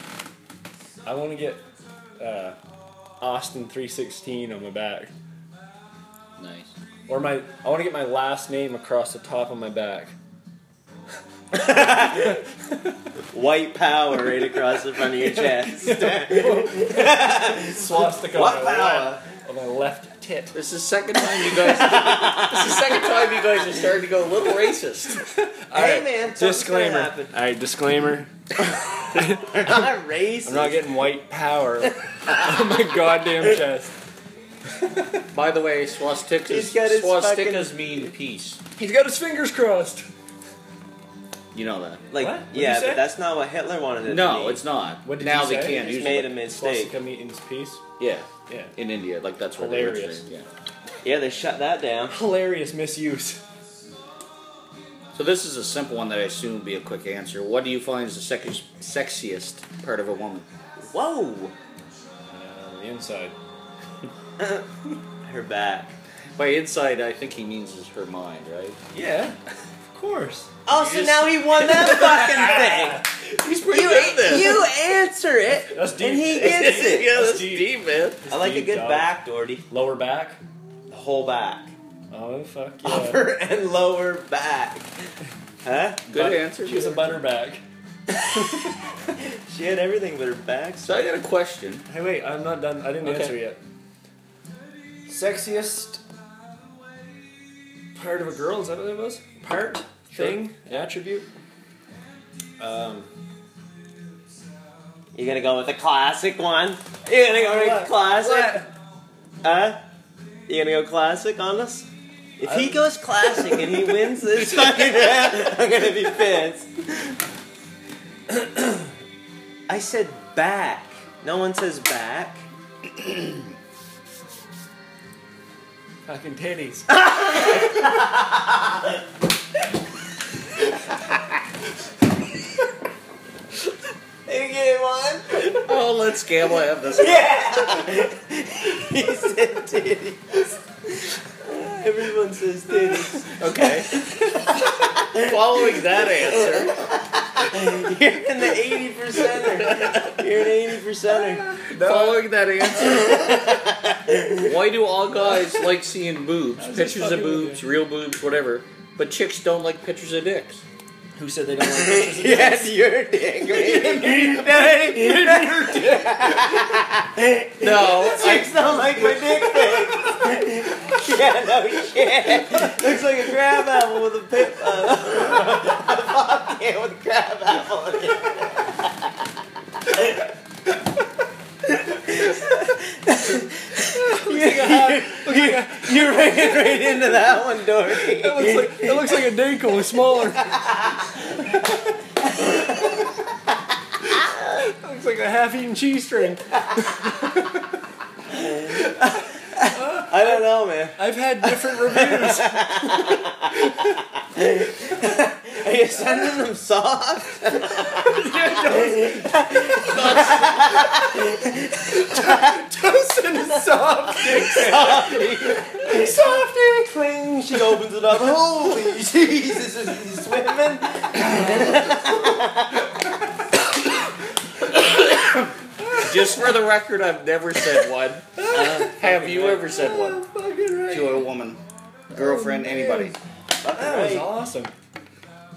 I want to get uh, Austin three sixteen on my back, Nice. or my I want to get my last name across the top of my back. White power right across the front of your chest. Swastika on What my, power? left, on my left tit. This is the second time you guys. this is the second time you guys are starting to go a little racist. Hey, man, something's gonna disclaimer. happen. All right, disclaimer. I'm not racist. I'm not getting white power on my goddamn chest. By the way, swastikas He's got his swastikas mean peace. He's got his fingers crossed. You know that. like, What? What'd you yeah, say? but that's not what Hitler wanted. It to No, be. it's not. What did now you they say? can't He use made a it. mistake. meetings piece. Yeah, Yeah. in India, like that's what Hilarious. They originated, yeah. Yeah, they shut that down. Hilarious misuse. So this is a simple one that I assume would be a quick answer. What do you find is the sex- sexiest part of a woman? Whoa, Uh, the inside. her back. By inside, I think he means is her mind, right? Yeah, of course. Oh, so now he won that He's fucking thing. pretty You, you answer it, That's deep. and he gets it. yeah, that's That's deep. deep, man. I like a deep, good dog. back, Doherty. Lower back. The whole back, Oh fuck upper and lower back. Huh? Good But- answer. She was a there. butterback. She had everything but her back. So I got a question. Hey, wait, I'm not done. I didn't Okay. answer yet. Sexiest part of a girl, is that what it was? Part? Sure. Thing? Attribute? Um, You're gonna go with the classic one. You're gonna go with classic, huh? You're gonna go classic on us. If he I- goes classic and he wins this, fucking round, I'm gonna be pissed. I said back. No one says back. Fucking titties. You get one? Oh, let's gamble. I have this. Yeah. he said titties. Everyone says titties. Okay. Following that answer, You're in the eighty percenter. You're an eighty percenter. following that answer, why do all guys like seeing boobs, was just pictures of fucking with boobs, real boobs, whatever, but chicks don't like pictures of dicks? Who said they don't like pictures of yes, you're dick. Chicks No, I, don't like my dick pics. yeah, no shit. Looks like a crab apple with a pip. Uh, a popcan with a crab apple in it. you, you, you ran right into that one, Dory. It looks like, it looks like a dinkle, it's smaller. it looks like a half-eaten cheese string. I don't know, man. I've had different reviews. Are you sending them soft? Justin is soft. Soft and cling. She opens it up. Holy Jesus, is he swimming? just for the record, I've never said one. Uh, have you ever said one Fucking right. to a woman, girlfriend, anybody? That was awesome.